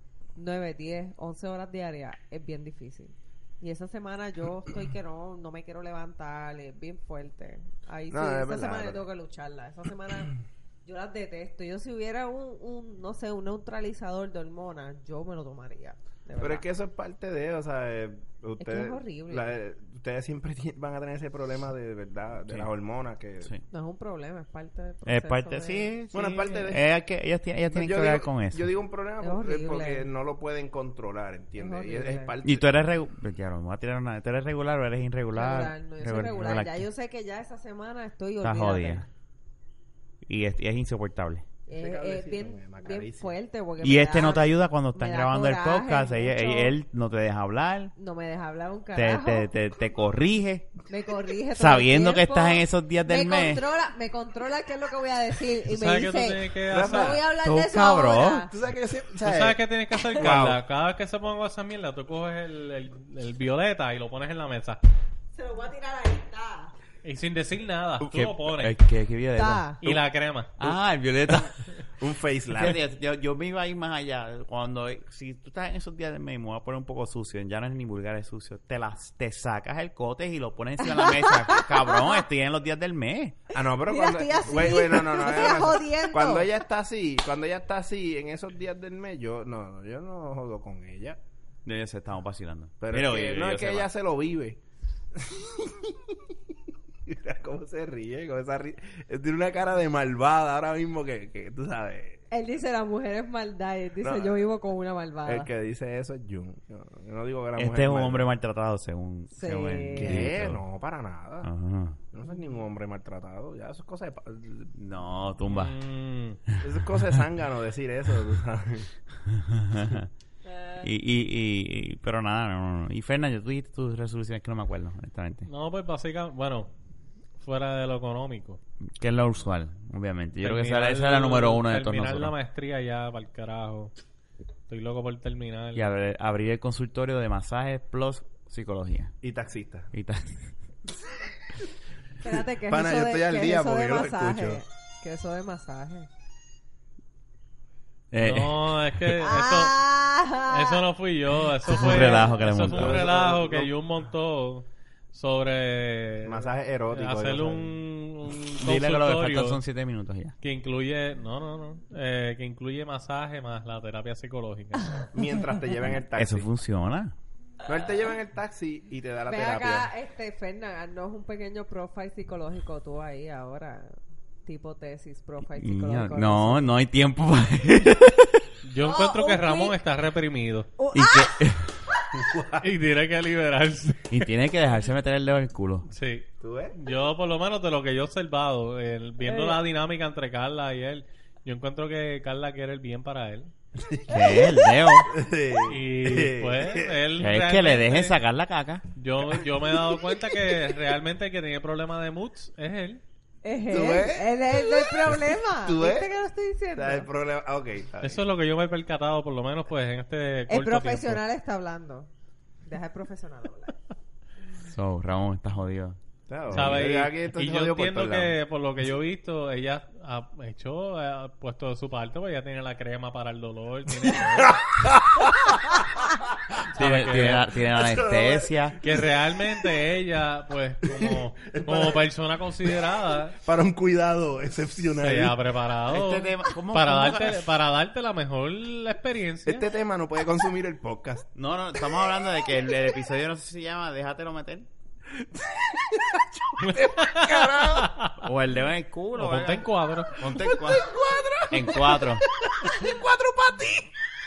9, 10, 11 horas diarias, es bien difícil. Y esa semana yo estoy que no, no me quiero levantar, es bien fuerte. Ahí No, sí, es esa verdad, semana es yo tengo que lucharla. Esa semana yo las detesto. Yo si hubiera un, un, no sé, un neutralizador de hormonas, yo me lo tomaría. de Pero es verdad. que eso es parte de, o sea, eh, ustedes, es horrible. la- eh, ustedes siempre ti- van a tener ese problema de verdad, de Sí. las hormonas que... Sí. No es un problema, es parte del proceso. Es parte, de- sí, sí. Bueno, es parte de- Ellas, que, ellas, tienen- ellas No, tienen yo que ver digo- con eso. Yo digo un problema Es porque, horrible. porque no lo pueden controlar, ¿entiendes? Es Y es, es horrible. parte... Y tú eres regular. me voy a tirar una. ¿Tú eres regular o eres irregular? Regular, no, yo soy Regu- regular. Ya regular. yo sé que ya esa semana estoy Estás olvídate. jodida. Y es, y es insoportable. Es, Ese es cablecito me- bien, me bien acaricia. fuerte. Porque Y me este da- no te ayuda cuando están me da grabando el coraje, podcast. Ella- mucho. y él no te deja hablar. No me deja hablar un Te, carajo. te, te, te corrige. Me corrige. todo el Sabiendo que tiempo. estás en esos días del me mes. Controla, me controla qué es lo que voy a decir. Y ¿Tú me sabes que tú tienes dice, que Rafa, no hacer? voy a hablar Tú, de eso cabrón. ahora. ¿Tú sabes que yo siempre... o ¿Tú sea, sabes qué tienes que hacer, Wow. Carla? Cada vez que se ponga esa mierda, tú coges el, el- el violeta y lo pones en la mesa. Se lo voy a tirar ahí. Está. Y sin decir nada, tú ¿Qué- lo pones. eh, ¿Qué, qué violeta? Está. Y la crema. Ah, el violeta. Un face lab. Fíjate, yo, yo me iba a ir más allá. Cuando, si tú estás en esos días del mes, me voy a poner un poco sucio. Ya no es ni vulgar, es sucio. Te, las, te sacas el cote y lo pones encima de la mesa. Cabrón, estoy en los días del mes. Ah, no, pero Mira, cuando... estoy así. Güey, güey, no, no, no, Me no, no, no. jodiendo. Cuando ella está así, cuando ella está así, en esos días del mes, yo no, no, yo no jodo con ella. No, ya se estamos vacilando. Pero es que- yo- no, yo es que sé, ella va. se lo vive. Mira cómo se ríe, con esa ri- Tiene una cara de malvada ahora mismo que, que tú sabes. Él dice, la mujer es maldad. Y él dice, No. yo vivo con una malvada. El que dice eso es Jun. Yo, yo no digo que la mujer Este es un mal- hombre maltratado, según. Sí. según el ¿Qué? libro. No, para nada. Ajá. Yo No soy ningún hombre maltratado. Ya, eso es cosa de, pa- No, tumba. Mm. eso es cosa de zángano decir eso, tú sabes. Eh, y, y, y, y- pero nada, no, no, no. Y Fernando, tú dijiste tus resoluciones que no me acuerdo, honestamente. No, pues básicamente, bueno, fuera de lo económico. Que es lo usual, obviamente. Yo creo que esa, Terminar- esa es la número uno de todos Terminar la nosotros. maestría ya, para el carajo. Estoy loco por terminar. Y abrir, abrir el consultorio de masajes plus psicología. Y taxista. Y tal. Espérate, que es Pana, eso yo de, estoy al que es día eso porque de yo lo masaje. escucho. Que eso de masaje. Eh, No, es que esto, Ah, eso no fui yo. Eso un fue relajo que le eso fue montaron. un relajo que No. yo montó sobre Masaje erótico, Hacer yo sé. un, un Dile que lo que consultorio faltan son siete minutos ya. que incluye, no, no, no, eh, que incluye masaje más la terapia psicológica. Mientras te lleven el taxi. Eso funciona. No, él te lleva en el taxi y te da la Ve terapia. acá, este, Fernan, no es un pequeño profile psicológico tú ahí ahora. Tipo tesis, profile Niña, psicológico. no, no hay tiempo para Yo Ah, Oh, encuentro que un Ramón clic. está reprimido. Uh, y que y tiene que liberarse. Y tiene que dejarse meter el dedo en el culo. Sí. ¿Tú ves? Yo, por lo menos, de lo que yo he observado, el- viendo Eh. la dinámica entre Carla y él, yo encuentro que Carla quiere el bien para él. Que el dedo. Y pues Es que él. le realmente- dejen sacar la caca. Yo, yo me he dado cuenta que realmente el que tiene problema de moods es él. Es ¿Tú él. ves? Él es el del problema. ¿Tú ves? ¿Viste que lo estoy O diciendo? sea, el problema... ah, Ok. está bien. Eso es lo que yo me he percatado, por lo menos, pues en este. El corto profesional está hablando. Deja el profesional hablar. So, Ramón está jodido. Está tiempo. bueno. ¿Sabes? Ya que esto Y, y se yo jodió por entiendo todos lados. que, por lo que yo he visto, ella ha hecho, ha puesto de su parte, pues ella tiene la crema para el dolor. Tiene Tiene, que- tiene la- tiene la anestesia. que realmente ella, pues, como, como persona considerada, Para un cuidado excepcional. se ha preparado Este tema- ¿cómo- para, cómo- darte, para darte la mejor experiencia. Este tema no puede consumir el podcast. No, no, estamos hablando de que el, el episodio no sé si se llama Déjatelo meter. o el dedo en el culo. Lo ponte ¿verdad? en cuadro. Ponte en cuatro. En cuatro. En cuatro para ti.